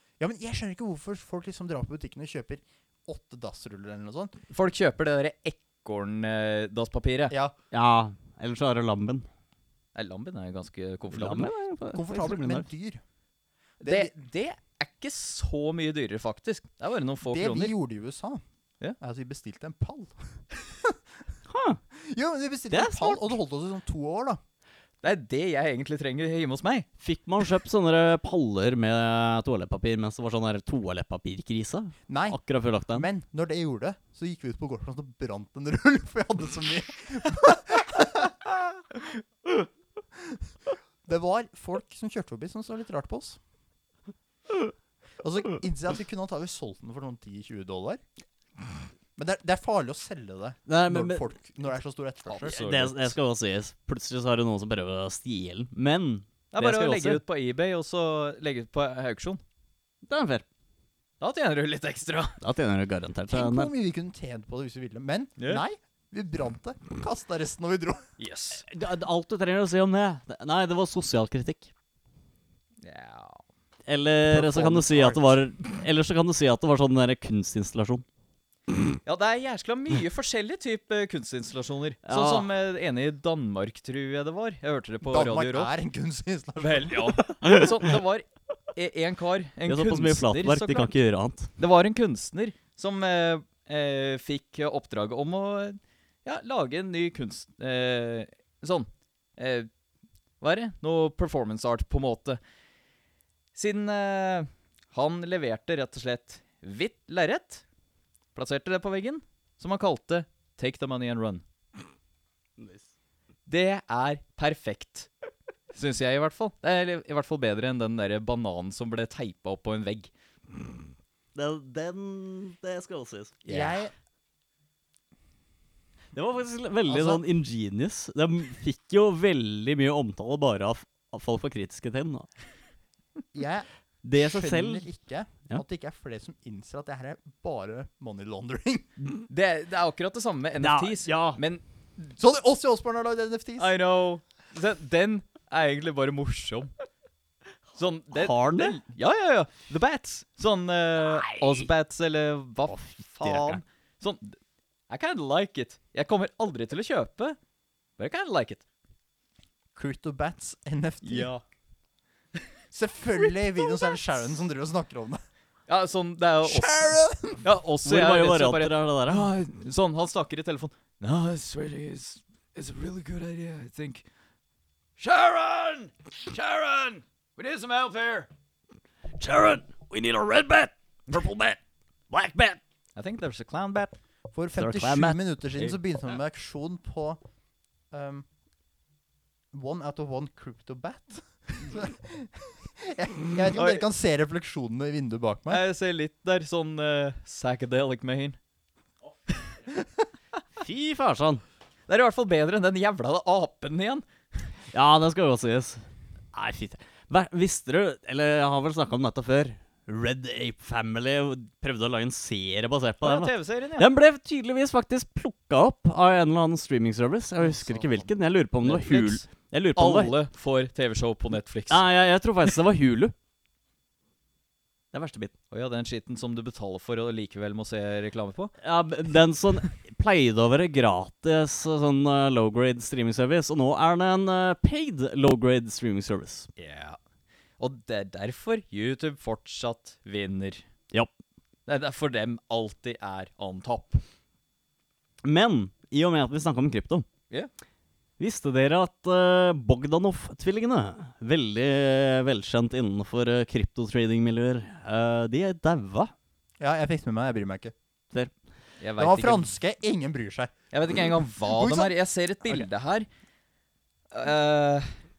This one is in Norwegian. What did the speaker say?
Ja, men jeg skjønner ikke hvorfor folk liksom drar på butikken og kjøper åtte dassruller eller noe sånt. Folk kjøper det derre ekorndasspapiret. Ja, Ja, eller så er det lamben. Nei, Lambien er jo ganske komfortabel. Lamben er jo- komfortabelt, men dyr. Det, det er ikke så mye dyrere, faktisk. Det er bare noen få Det vi kroner. gjorde i USA, Ja. er at vi bestilte en pall. Huh. Jo, men vi bestilte Det er en pall, og det holdt oss i sånn to år, da. Det er det jeg egentlig trenger hjemme hos meg. Fikk man kjøpt sånne paller med toalettpapir mens det var sånn der toalettpapirkrise? Nei, Akkurat før lockdown. men når det gjorde det, så gikk vi ut på gårdsplassen og brant en rull, for jeg hadde så mye. det var folk som kjørte forbi som så litt rart på oss. Og så innser jeg at vi kunne antakelig solgt den for noen 10-20 dollar. Men det er, det er farlig å selge det Nei, når, men, men folk, når det er så stor etterspørsel. Absolutt. det, det skal også sies. Plutselig så er det noen som prøver å stjele den. Men Det er Det bare skal å jeg legge også. ut på eBay og så legge ut på auksjon. det er fair. Da tjener du litt ekstra. Da tjener du garantert Tenk på en hvor del. mye vi kunne tjent på det hvis vi ville. Men Ja. nei, vi brant det. Kasta resten og vi dro. Yes. Det er Alt du trenger å si om det det- Nei, det var sosial kritikk. Ja. Eller så kan du Performance si at det var art. Eller så kan du si at det var sånn der kunstinstallasjon. ja, det er jæskla mye forskjellige typer kunstinstallasjoner. Sånn Ja. som eh, ene i Danmark, tror jeg det var. Jeg hørte det på Radio Danmark Rock. er en kunstinstallasjon. Vel, ja. Så det var e- en kar, en De har såpass mye kunstner, flatverk, så de kan klart. ikke gjøre annet. Det var en kunstner som eh, eh, fikk oppdraget om å ja, lage en ny kunst... Eh, sånn eh, Hva er det? Noe performance art, på en måte. Siden eh, han leverte rett og slett hvitt lerret, plasserte det på veggen, som han kalte 'Take the money and run'. Det er perfekt. Syns jeg, i hvert fall. Det er i hvert fall bedre enn den der bananen som ble teipa opp på en vegg. Den, den Det skal også sies. Jeg Det var faktisk veldig Altså- sånn ingenious. De fikk jo veldig mye omtale bare av, av folk var kritiske til den. da. Jeg Det i seg selv skjønner ikke Ja. at det ikke er flere som innser at det her er bare money laundering. Det, det er akkurat det samme med NFTs. Ja, ja. Men Så det oss i Osborn har lagd NFTs. I know Den, den er egentlig bare morsom. Sånn, Har den det? Ja, ja, ja. The Bats. Sånn uh, Ozbats, eller hva faen. rakkeren. Sånn I kind of like it. Jeg kommer aldri til å kjøpe, but I kind of like it. Cryptobats NFT. Selvfølgelig i videoen så er det Sharon som driver og snakker om det. Ja, sånn, det er jo også, Sharon! ja, også Hvor jeg mange rett og slett varianter er det der? da? bare, «Ah, Sånn, han snakker i telefonen. No, it's really, it's, it's a really good idea, I think. Sharon! Sharon! We need some help here! Sharon, we need a red bat, purple bat, black bat. I think there's a clown bat. For Sir 57 Clement. minutter siden så begynte man med auksjon på um, One out of one cryptobat. Så- Jeg, jeg vet ikke om Oi. dere kan se refleksjonene i vinduet bak meg. Jeg ser litt der, sånn eh, psychedelic man. Fy farsan. sånn. Det er i hvert fall bedre enn den jævla apen igjen. Ja, det skal godt sies. Nei, fy faen. Hva- Visste du, eller jeg har vel snakka om dette før, Red Ape Family prøvde å lage en serie basert på Ja, den. da. TV-serien, ja. Den ble tydeligvis faktisk plukka opp av en eller annen streamingservice. Jeg husker ikke hvilken. Jeg lurer på om det var Hul. Netflix. Jeg lurer på om det var... Alle får TV-show på Netflix. Nei, jeg, jeg tror faktisk det var Hulu. Det er verste biten. Og ja, den skitten som du betaler for og likevel må se reklame på. Ja, b- den som pleide å være gratis sånn eh, low-grade streaming service, og nå er den en eh, paid low-grade streaming service. Ja. Og det er derfor YouTube fortsatt vinner. Ja. Det er derfor dem alltid er on top. Men i og med at vi snakka om krypto Ja. Visste dere at eh, Bogdanov-tvillingene, veldig eh, velkjent innenfor eh, kryptotrading-miljøer, eh, de er daua? Ja, jeg fikk det med meg. Jeg bryr meg ikke. Jeg Det vet, var ikke, franske. Ingen bryr seg. jeg vet ikke engang hva Oi, de sant. er. Jeg ser et bilde her. Eh,